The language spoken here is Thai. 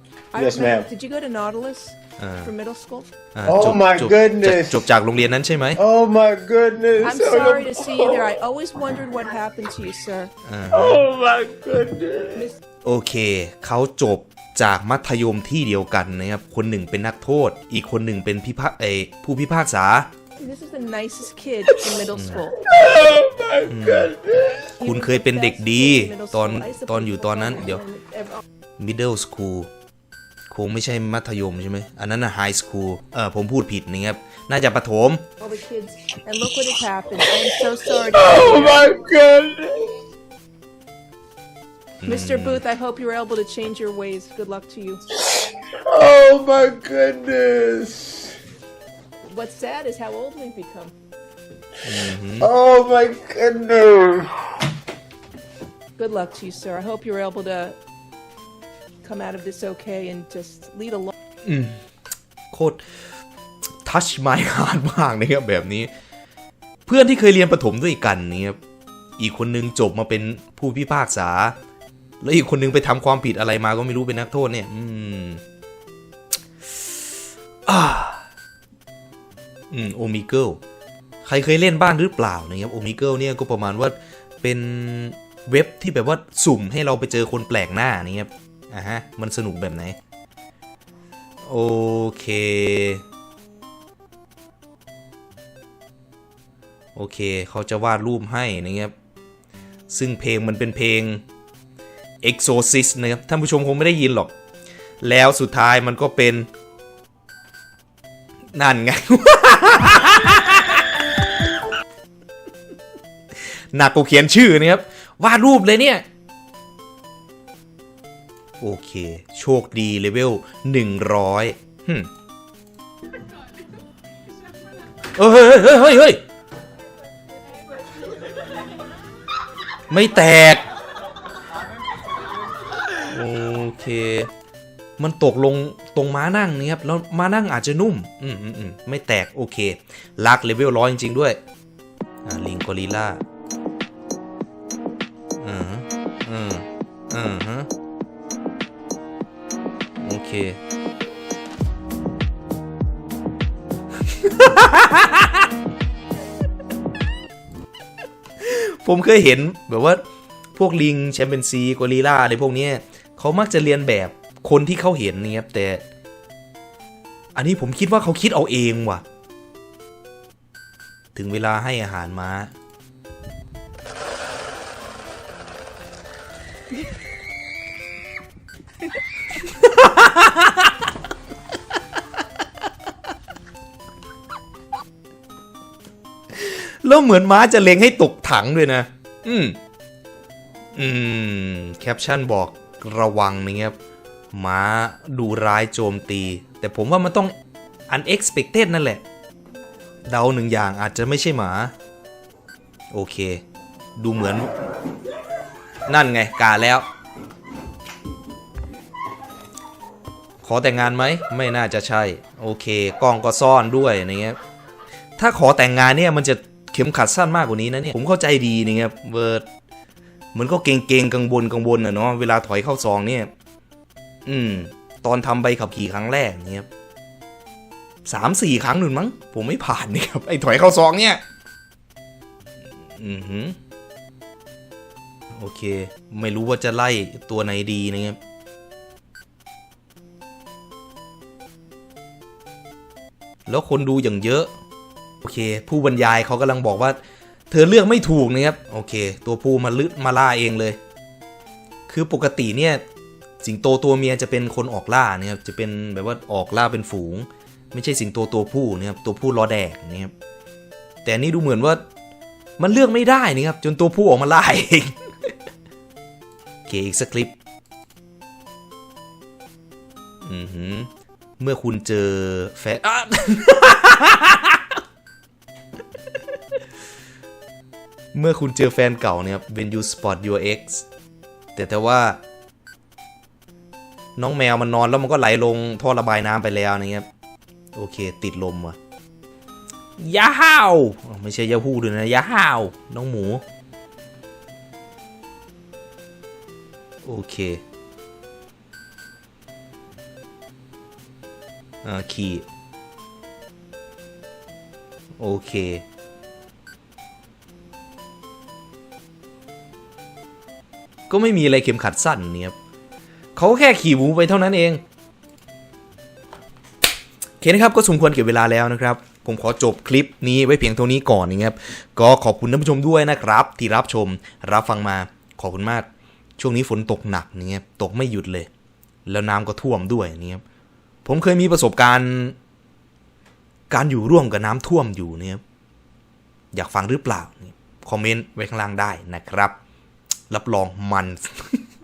I Yes, remember- ma'am. Did you go to Nautilus for middle school? อ่า Oh จบ my จบ goodness จบจากโรงเรียนนั้นใช่ไหม Oh my goodness. I'm sorry to see you there. I always wondered what happened to you, sir. Oh my goodness. โอเค เขาจบจากมัธยมที่เดียวกันนะครับ คนหนึ่งเป็นนักโทษ อีกคนหนึ่งเป็นพิพากเออผู้พิพากษา This is the nicest kid in middle school. Oh my goodness. คุณเคยเป็นเด็กดีตอนตอนอยู่ตอนนั้นเดี๋ยว middle school คงไม่ใช่มัธยมใช่ไหม?อันนั้นน่ะ high school เออผมพูดผิดนะครับ น่าจะประถม oh my god Mr. Booth I hope you're able to change your ways. Good luck to you. Oh my goodness. What's sad is how old we've become. Mm-hmm. Oh my goodness. Good luck to you sir. I hope you're able to come out of this okay and just lead a long. โคตร touch my heart มากนะครับแบบนี้ เพื่อนที่เคยเรียนประถมด้วยกันเนี่ยครับอีกคนนึงจบมาเป็นผู้พิพากษา แล้วอีกคนนึงไปทำความผิดอะไรมาก็ไม่รู้เป็นนักโทษเนี่ย อืมอ่าอืมโอมิเกิลใครเคยเล่นบ้างหรือเปล่านะครับโอมิเกิลเนี่ยก็ประมาณว่าเป็นเว็บที่แบบว่าสุ่มให้เราไปเจอคนแปลกหน้านี่ครับ อ่าฮะ มันสนุกแบบไหน โอเค โอเค เขาจะวาดรูปให้นะครับ ซึ่งเพลงมันเป็นเพลง Exorcist นะครับ ท่านผู้ชมคงไม่ได้ยินหรอก แล้วสุดท้ายมันก็เป็น นั่นไง หนักกว่าเขียนชื่อนะครับ วาดรูปเลยเนี่ย โอเค โชคดีเลเวล100ฮึเฮ้ยเฮ้ยเฮ้ยเฮ้ยเฮ้ยไม่แตก โอเค มันตกลงตรงม้านั่งนี่ครับแล้วม้านั่งอาจจะนุ่ม อืมอืมไม่แตก โอเคลักเลเวลร้อยจริง ๆ ด้วย อ่า ลิงกอริล่า อืมอืม เค ผมเคยเห็นแบบว่าพวกลิงแชมเปญซีกอริล่าอะไรพวกนี้เขามักจะเรียนแบบคนที่เขาเห็นนี่ครับแต่ อันนี้ผมคิดว่าเขาคิดเอาเองว่ะ ถึงเวลาให้อาหารม้า แล้วเหมือนม้าจะเล็งให้ตกถังด้วยนะ อืม อืม แคปชั่นบอกระวังนะครับ ม้าดูร้ายโจมตี แต่ผมว่ามันต้อง unexpected นั่นแหละ เดาหนึ่งอย่างอาจจะไม่ใช่หมา โอเค ดูเหมือน นั่นไงกาแล้ว ขอแต่งงานไหมไม่น่าจะใช่ โอเคกล้องก็ซ่อนด้วยนะเงี้ยถ้าขอแต่งงานเนี่ยมันจะเข็มขัดสั้นมากกว่านี้นะเนี่ยผมเข้าใจดีนี่ครับเวิร์ดมันก็เก่งเกงๆกังวลกังวลนะเนาะเวลาถอยเข้าซองเนี่ย อืม ตอนทำใบขับขี่ครั้งแรกเนี่ยครับสามสี่ครั้งหนึ่งมั้ง ผมไม่ผ่านนี่ครับไอ้ถอยเข้าซองเนี่ย อือหือ โอเค ไม่รู้ว่าจะไล่ตัวไหนดีนะครับ แล้วคนดูอย่างเยอะ โอเค ผู้บรรยายเขากำลังบอกว่า เธอเลือกไม่ถูกนะครับ โอเค ตัวผู้มาลึมาล่าเองเลย คือปกติเนี่ยสิงโตตัวเมียจะเป็นคนออกล่าเนี่ยครับจะเป็นแบบว่าออกล่าเป็นฝูง ไม่ใช่สิงโตตัวผู้เนี่ยครับตัวผู้รอแดกเนี่ยครับแต่นี่ดูเหมือนว่ามันเลือกไม่ได้นี่ครับจนตัวผู้ออกมาล่าเองโอเคอีกสักคลิปอือหือ เมื่อคุณเจอแฟนเมื่อคุณเจอแฟนเก่าเนี่ยครับ when you spot your ex แต่แต่ว่า น้องแมวมันนอนแล้วมันก็ไหลลงท่อระบายน้ำไปแล้วนะครับโอเค ติดลมว่ะยาฮาวไม่ใช่ยาฮูด้วยนะยาฮาวน้องหมู โอเค ขีโอเค ก็ไม่มีอะไรเข็มขัดสั้นเนี่ยครับเขาแค่ขี่หมูไปเท่านั้นเองโอเคนะครับ ก็สมควรเก็บเวลาแล้วนะครับ ผมขอจบคลิปนี้ไว้เพียงเท่านี้ก่อนนะครับ ก็ขอบคุณท่านผู้ชมด้วยนะครับ ที่รับชมรับฟังมาขอบคุณมาก ช่วงนี้ฝนตกหนักนะครับตกไม่หยุดเลย แล้วน้ำก็ท่วมด้วยนะครับ ผมเคยมีประสบการณ์ การอยู่ร่วมกับน้ำท่วมอยู่เนี่ยอยากฟังหรือเปล่า คอมเมนต์ไว้ข้างล่างได้นะครับ รับรองมัน